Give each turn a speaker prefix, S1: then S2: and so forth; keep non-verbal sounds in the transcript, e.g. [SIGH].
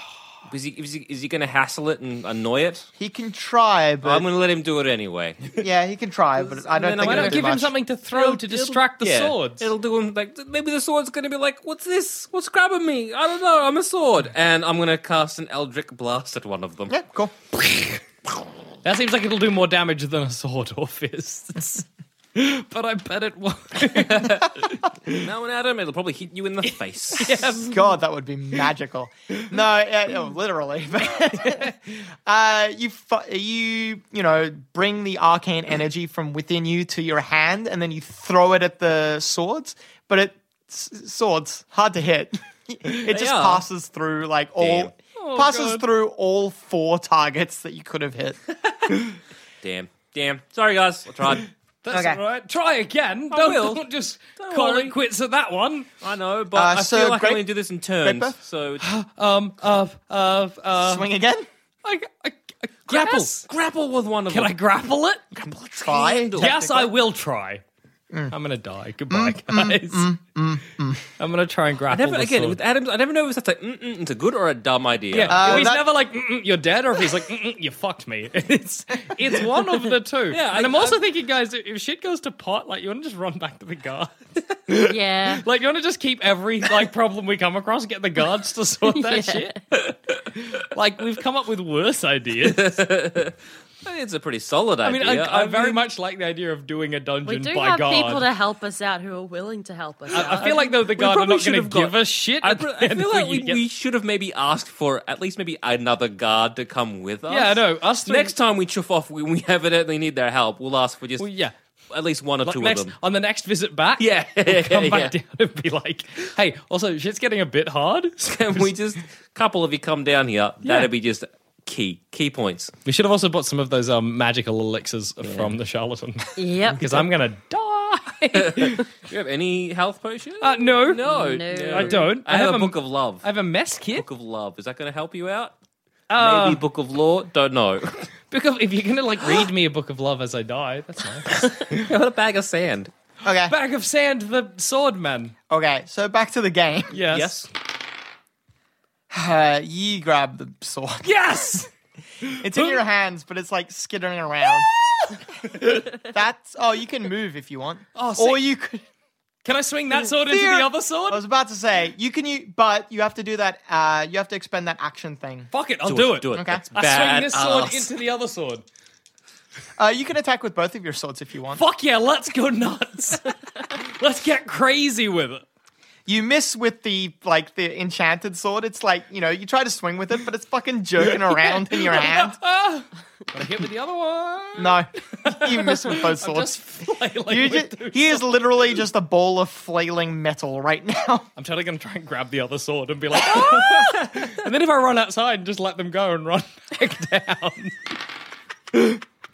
S1: Is he, is he, is he going to hassle it and annoy it?
S2: He can try,
S1: I'm
S2: but
S1: going to let him do it anyway.
S2: yeah, he can try, but I don't
S1: then
S2: think
S1: why
S3: Why not
S2: it'll
S1: don't
S2: do
S3: give him
S2: much.
S3: something to throw to distract [LAUGHS] the
S1: Yeah.
S3: swords?
S1: It'll do him like maybe the sword's going to be like, "What's this? What's grabbing me? I don't know. I'm a sword." And I'm going to cast an Eldritch Blast at one of them.
S2: Yeah, cool.
S3: That seems like it'll do more damage than a sword [LAUGHS] or fists. but I bet it won't. [LAUGHS]
S1: Now and Adam, it'll probably hit
S2: [LAUGHS]
S1: you in the face.
S2: God, that would be magical. No, yeah, no, literally. [LAUGHS] But uh, you, fu- you, you know, bring the arcane energy from within you to your hand, and then you throw it at the swords. But it s- swords hard to hit. [LAUGHS] It just
S1: are.
S2: passes through like all passes through all four targets that you could have hit.
S1: Damn. Damn. Sorry, guys. I tried.
S2: [LAUGHS]
S3: That's
S2: Okay.
S3: all right. Try again. Don't,
S1: will.
S3: don't just call
S1: worry.
S3: it quits at that one.
S1: I know, but
S2: Uh,
S1: I
S2: so
S1: feel like
S2: great-
S1: I only do this in turns.
S2: Gripper? [GASPS]
S1: So it's-
S3: Um, uh, uh, uh,
S2: Swing again.
S3: I, I, I,
S1: grapple,
S3: yes?
S1: grapple with one of
S3: Can
S1: them.
S3: I grapple it?
S2: Try.
S3: Yes, I will try.
S1: Mm.
S3: I'm gonna die. Goodbye, guys. [LAUGHS] I'm gonna try and grapple.
S1: never
S3: the
S1: again
S3: sword.
S1: with Uh, Adams. I never know if that's like mm, mm, it's a good or a dumb idea.
S3: Yeah, if he's
S2: that-
S3: never like Mm-mm, you're dead, or if he's like Mm-mm, you fucked me. [LAUGHS] It's it's one of the two.
S1: [LAUGHS] Yeah,
S3: and
S1: I-
S3: I'm also
S1: I-
S3: thinking, guys, if shit goes to pot, like you want to just run back to the guard. [LAUGHS]
S4: Yeah.
S3: Like you want to just keep every like problem we come across, get the guards to sort that
S1: [LAUGHS]
S3: shit. [LAUGHS] like we've come up with worse ideas.
S1: I think it's a pretty solid
S3: I
S1: idea.
S3: mean, I, I, very
S1: mean-
S3: much like the idea of doing a
S4: We
S3: dungeon
S4: do
S3: by
S4: have
S3: guard.
S4: people to help us out who are willing to help us out.
S3: I feel like though the guard are
S1: probably
S3: not
S1: should
S3: going to
S1: have got-
S3: give a shit.
S1: I,
S3: at
S1: pr-
S3: the
S1: I
S3: end
S1: feel
S3: when
S1: like
S3: you
S1: we,
S3: get-
S1: we should have maybe asked for at least maybe another guard to come with us.
S3: Yeah, I know. Us three-
S1: Next time we chuff off, we, we [LAUGHS] evidently need their help. We'll ask for just
S3: Well, yeah.
S1: at least one or
S3: Like
S1: two
S3: next,
S1: of them.
S3: on the next visit back,
S1: Yeah.
S3: we'll [LAUGHS] come back
S1: Yeah.
S3: down and be like, "Hey, also shit's getting a bit [LAUGHS] hard.
S1: Can we just couple of you come down here? That'd be just key key points.
S3: We should have also bought some of those um, magical elixirs from the charlatan
S4: Yep.
S3: because I'm gonna die.
S1: Do you have any health potions?
S3: uh, no,
S1: no,
S4: No.
S3: I don't.
S1: I have, a
S3: m-
S1: book of love.
S3: I have a mess kit.
S1: book of love. Is that going to help you out?
S3: Uh,
S1: Maybe book of law. Don't know.
S3: book of, if you're gonna like read me a book of love as I die, that's nice.
S1: Got a bag of sand.
S2: Okay.
S3: Bag of sand, the sword man.
S2: Okay. So back to the game.
S3: Yes,
S1: Yes.
S2: Uh, you grab the sword.
S3: yes.
S2: It's in your hands, but it's like
S3: [LAUGHS]
S2: skittering around. That's oh, you can move if you want,
S3: Oh,
S2: or
S3: sick.
S2: you could.
S3: Can I swing that sword into
S2: Fear-
S3: the other
S2: I
S3: sword?
S2: was about to say you can, you but you have to do that. Uh, you have to expend that action thing.
S3: Fuck it, I'll
S1: Do
S3: do,
S1: it, do it.
S2: Okay.
S1: That's
S3: I swing this sword
S1: Badass. [LAUGHS]
S3: into the other sword.
S2: Uh, you can attack with both of your swords if you want.
S3: Fuck yeah, let's go nuts. [LAUGHS] let's get crazy with it.
S2: You miss with the like the enchanted sword. It's like you know you try to swing with it, but it's
S3: [LAUGHS]
S2: fucking jerking around in your hand.
S3: Gotta hit with the other one.
S2: No, you miss with both
S3: I'm
S2: swords.
S3: just flailing.
S2: You
S3: with
S2: just,
S3: two
S2: he is
S3: swords.
S2: literally just a ball of flailing metal right now. [LAUGHS]
S3: I'm totally gonna try and grab the other sword and be [LAUGHS] like, "Ah!" and then if I run outside, just let them go and run [LAUGHS] back down.